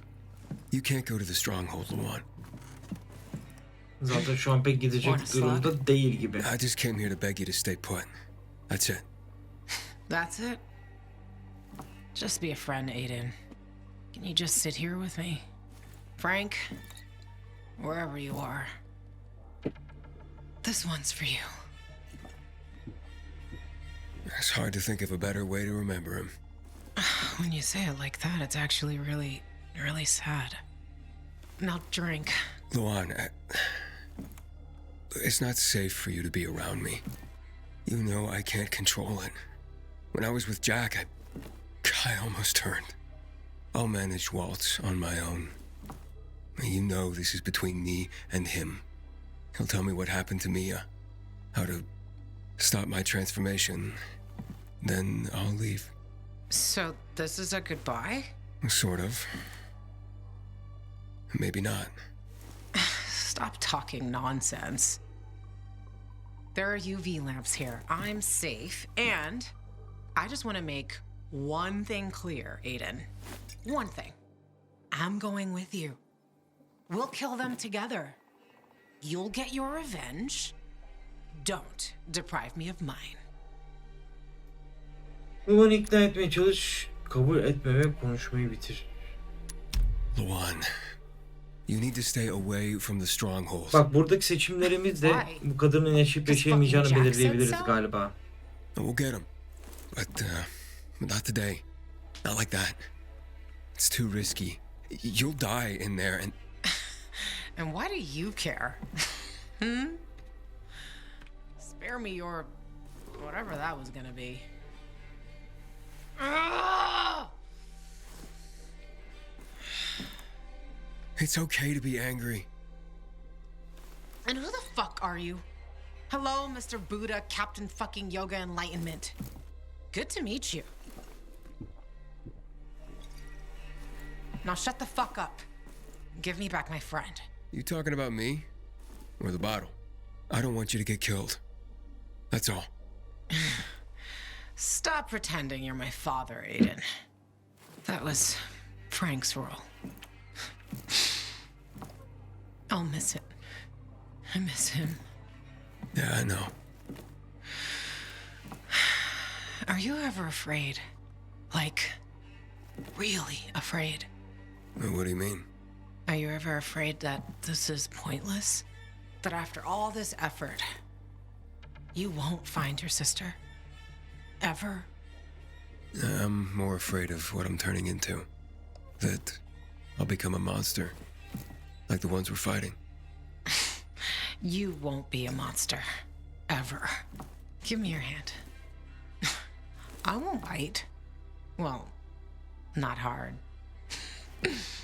You can't go to the stronghold, Luan. Zaten şu an pek gidecek durumda değil gibi. I just came here to beg you to stay put. That's it. That's it? Just be a friend, Aiden. Can you just sit here with me? Frank, wherever you are. This one's for you. It's hard to think of a better way to remember him. When you say it like that, it's actually really, really sad. Now drink. Luan, I, it's not safe for you to be around me. You know I can't control it. When I was with Jack, I, I almost turned. I'll manage Waltz on my own. You know this is between me and him. He'll tell me what happened to Mia, how to stop my transformation. Then I'll leave. So this is a goodbye? Sort of. Maybe not. Stop talking nonsense. There are UV lamps here. I'm safe. And I just want to make one thing clear, Aiden. One thing. I'm going with you. We'll kill them together. You'll get your revenge. Don't deprive me of mine. Babanı ikna etmeye çalış. Kabul etme ve konuşmayı bitir. Luan, you need to stay away from the stronghold. Bak buradaki seçimlerimizle Why? bu kadının yaşayıp yaşayamayacağını belirleyebiliriz galiba. We'll get him. But, uh, not today. Not like that. It's too risky. You'll die in there, and And why do you care? hmm? Spare me your. whatever that was gonna be. It's okay to be angry. And who the fuck are you? Hello, Mr. Buddha, Captain fucking Yoga Enlightenment. Good to meet you. Now shut the fuck up. Give me back my friend. You talking about me? Or the bottle? I don't want you to get killed. That's all. Stop pretending you're my father, Aiden. That was Frank's role. I'll miss it. I miss him. Yeah, I know. Are you ever afraid? Like, really afraid? What do you mean? Are you ever afraid that this is pointless? That after all this effort, you won't find your sister? Ever? I'm more afraid of what I'm turning into. That I'll become a monster. Like the ones we're fighting. You won't be a monster. Ever. Give me your hand. I won't bite. Well, not hard.